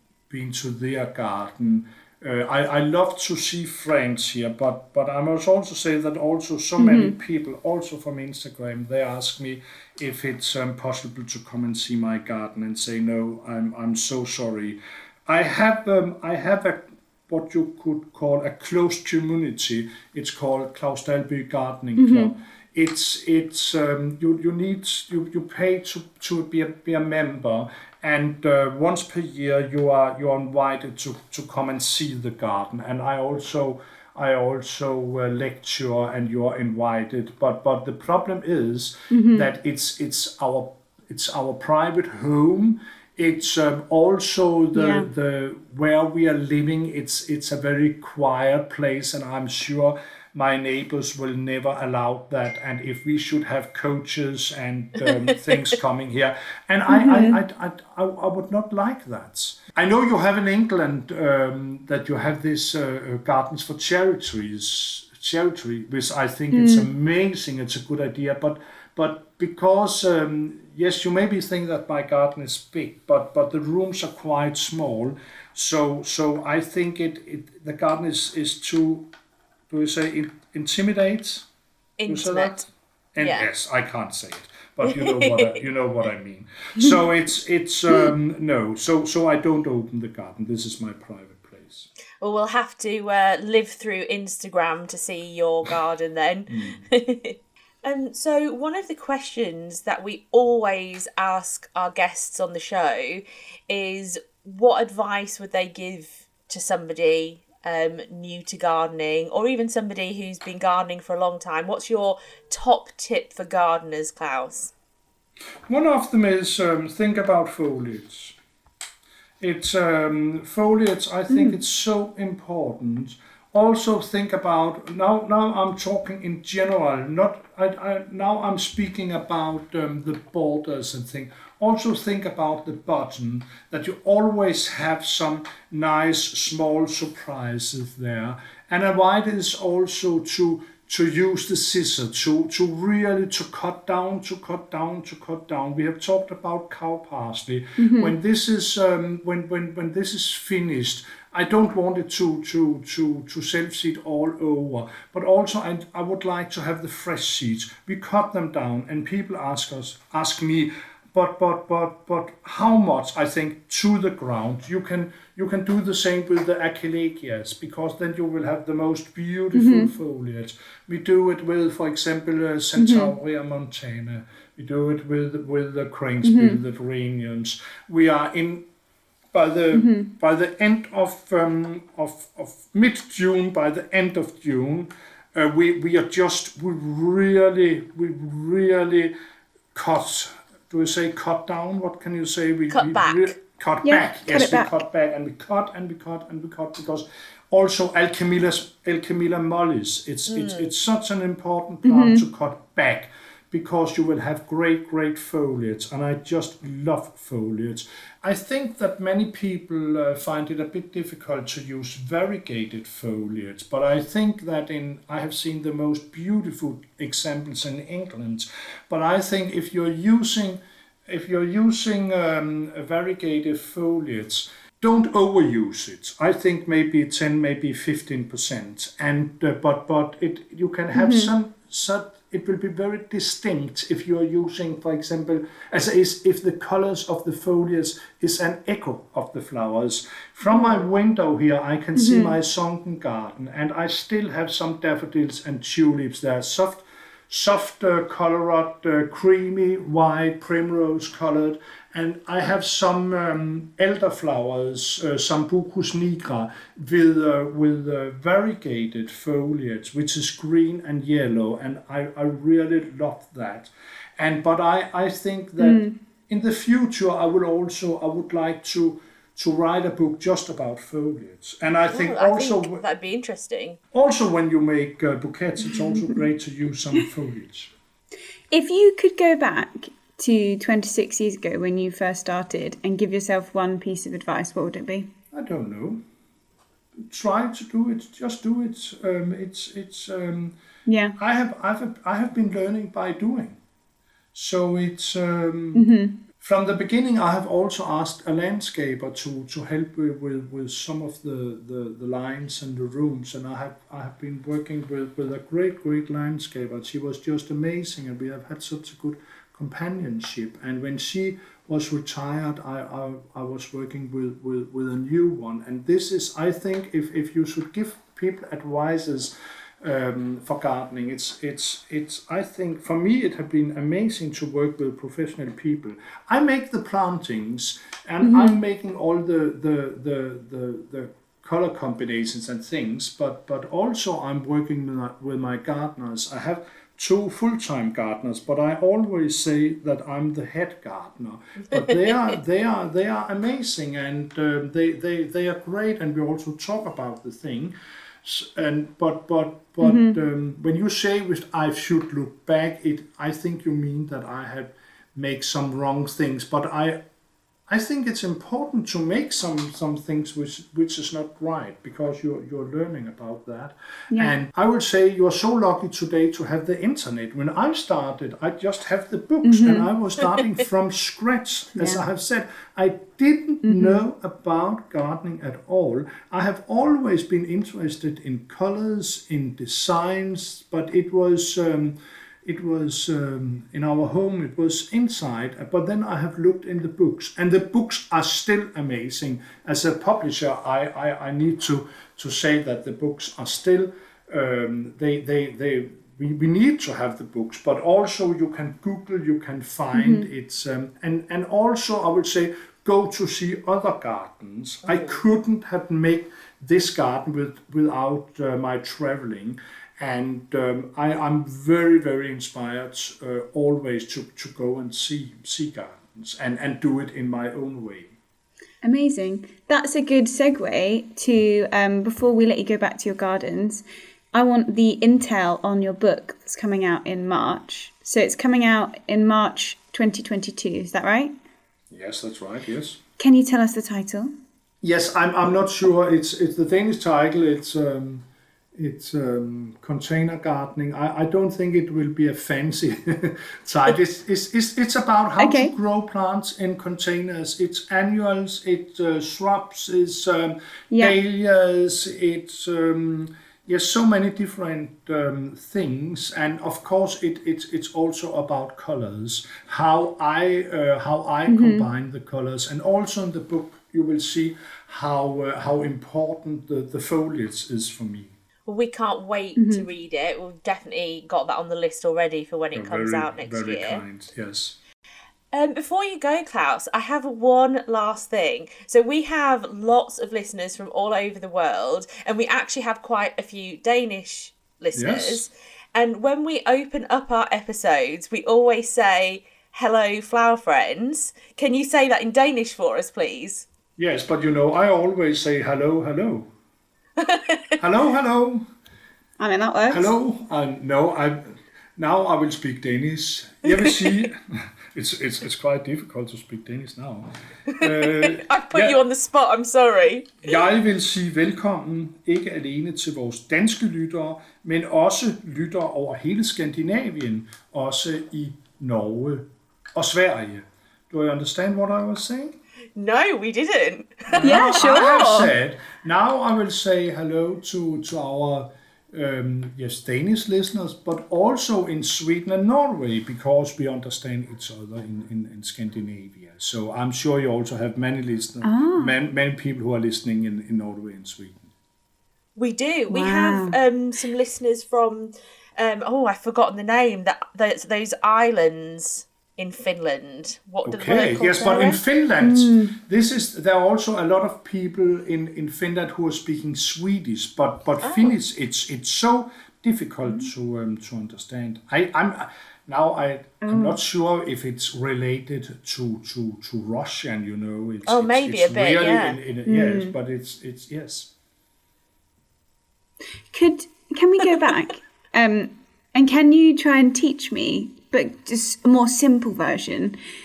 been to their garden. Uh, I, I love to see friends here, but but I must also say that also so many people, also from Instagram, they ask me if it's um, possible to come and see my garden and say no, I'm I'm so sorry. I have um, I have a what you could call a closed community. It's called Claus Dalby Gardening Club. It's it's um, you you need you, you pay to, to be a, be a member and uh, once per year you are you are invited to, to come and see the garden. And I also I also uh, lecture and you are invited. But but the problem is that it's it's our it's our private home it's um, also the Yeah. the where we are living it's it's a very quiet place and i'm sure my neighbors will never allow that. And if we should have coaches and um, things coming here and I, I, I, I, I would not like that. I know you have in england um, that you have this uh, uh, gardens for cherry trees cherry tree which i think it's amazing it's a good idea but but because um, yes, you maybe think that my garden is big, but but the rooms are quite small, so so I think it, it the garden is is too, do you say in, intimidate? Intimate. And Yeah. yes, I can't say it, but you know what I, you know what I mean. So it's it's um, no, so so I don't open the garden. This is my private place. Well, we'll have to uh, live through Instagram to see your garden then. um, so, one of the questions that we always ask our guests on the show is what advice would they give to somebody um, new to gardening or even somebody who's been gardening for a long time? What's your top tip for gardeners, Claus? One of them is um, think about foliage. It's um, foliage. I think it's so important. Also think about now. Now I'm talking in general. Not I, I, now I'm speaking about um, the borders and thing. Also think about the bottom that you always have some nice small surprises there. And avoid is also to to use the scissor to to really to cut down to cut down to cut down we have talked about cow parsley when this is um, when when when this is finished i don't want it to to to to self seed all over but also I, I would like to have the fresh seeds we cut them down and people ask us ask me but but but but how much I think to the ground you can you can do the same with the achilleas because then you will have the most beautiful mm-hmm. foliage. We do it with, for example, uh, mm-hmm. Centaurea montana. We do it with with the cranesbill, mm-hmm. the geraniums. We are in by the by the end of um, of of mid June, by the end of June, uh, we we are just we really we really cut. Do we say cut down? What can you say? We Cut we back. rea- cut Yeah, back. cut yes, we back. cut back and we cut and we cut and we cut because also Alchemilla Alchemilla mollis. It's it's it's such an important plant to cut back because you will have great great foliage and I just love foliage. I think that many people uh, find it a bit difficult to use variegated foliage, but I think that in I have seen the most beautiful examples in England. But I think if you're using if you're using um, variegated foliage, don't overuse it. I think maybe 10, maybe 15%. And uh, but but it you can have some some it will be very distinct if you are using, for example, as is if the colors of the foliage is an echo of the flowers. From my window here, I can see my sunken garden, and I still have some daffodils and tulips. They are soft soft uh, colored, uh, creamy white, primrose colored, and I have some um, elderflowers, uh, Sambucus nigra, with uh, with uh, variegated foliage, which is green and yellow, and I, I really love that. And but I I think that in the future I will also I would like to to write a book just about foliage, and I think Ooh, I also. think that'd be interesting. Also, when you make uh, bouquets, it's also great to use some foliage. If you could go back to 26 years ago when you first started and give yourself one piece of advice, what would it be? I don't know. Try to do it. Just do it. Um, it's it's. Um, Yeah. I have I've I have been learning by doing. So it's um, from the beginning. I have also asked a landscaper to, to help with, with, with some of the, the, the lines and the rooms, and I have I have been working with, with a great great landscaper. She was just amazing, and we have had such a good companionship. And when she was retired, I, I, I was working with, with, with a new one. And this is, I think, if, if you should give people advices um, for gardening, it's, it's, it's, I think, for me, it had been amazing to work with professional people. I make the plantings and I'm making all the, the, the, the, the color combinations and things, but, but also I'm working with my, with my gardeners. I have two full-time gardeners, but I always say that I'm the head gardener. But they are they are they are amazing and um, they, they they are great, and we also talk about the thing. And but but but um, when you say with I should look back, it I think you mean that I have make some wrong things, but I I think it's important to make some some things which which is not right because you're you're learning about that. Yeah. And I would say you're so lucky today to have the internet. When I started, I just have the books and I was starting from scratch. As Yeah. I have said, I didn't know about gardening at all. I have always been interested in colors, in designs, but it was um, it was um, in our home it was inside but then i have looked in the books and the books are still amazing. As a publisher i i, I need to to say that the books are still um, they they they we, we need to have the books but also you can google you can find it's um, and and also i would say go to see other gardens. I couldn't have made this garden with without uh, my traveling and um, I, I'm very, very inspired uh, always to, to go and see see gardens and, and do it in my own way. Amazing. That's a good segue to um, before we let you go back to your gardens. I want the intel on your book that's coming out in March. So it's coming out in March 2022. Is that right? Yes, that's right. Yes. Can you tell us the title? Yes, I'm, I'm not sure. It's it's the Danish title. It's um, it's um, container gardening. I, I don't think it will be a fancy title. It's, it's, it's, it's about how Okay. to grow plants in containers. It's annuals, it's uh, shrubs, it's um, Yeah. dahlias, it's um, yes, so many different um, things. And of course, it, it's it's also about colors. How I uh, how I combine the colors, and also in the book you will see how uh, how important the, the foliage is for me. Well, we can't wait to read it. We've definitely got that on the list already for when it comes very, out next very year. kind. Yes. Um, before you go, Claus, I have one last thing. So we have lots of listeners from all over the world, and we actually have quite a few Danish listeners. Yes. And when we open up our episodes, we always say, "Hello, flower friends." Can you say that in Danish for us, please? Yes, but you know, I always say hello, hello. Hello, hello, I mean, that works. hello. And no, I now I will speak Danish. Jeg vil sige, it's it's it's quite difficult to speak Danish now. Uh, I put Ja. you on the spot. I'm sorry. Jeg vil sige velkommen ikke alene til vores danske lyttere, men også lyttere over hele Skandinavien, også i Norge og Sverige. Do you understand what I was saying? No, we didn't. Yeah, I sure. have said. Now I will say hello to to our um, yes Danish listeners, but also in Sweden and Norway because we understand each other in, in, in Scandinavia. So I'm sure you also have many listeners, many, many people who are listening in, in Norway and Sweden. We do. We have um, some listeners from. Um, oh, I've forgotten the name. That those, those islands in Finland. What do Okay, they call yes, but in Sarah? Finland, this is there are also a lot of people in, in Finland who are speaking Swedish, but but Finnish it's it's so difficult to um, to understand. I I'm now I I'm not sure if it's related to to to Russian. You know, it's, Oh, it's, maybe it's a bit, really yeah. in, in, yes, but it's it's yes. Could can we go back? um, and can you try and teach me, but just a more simple version,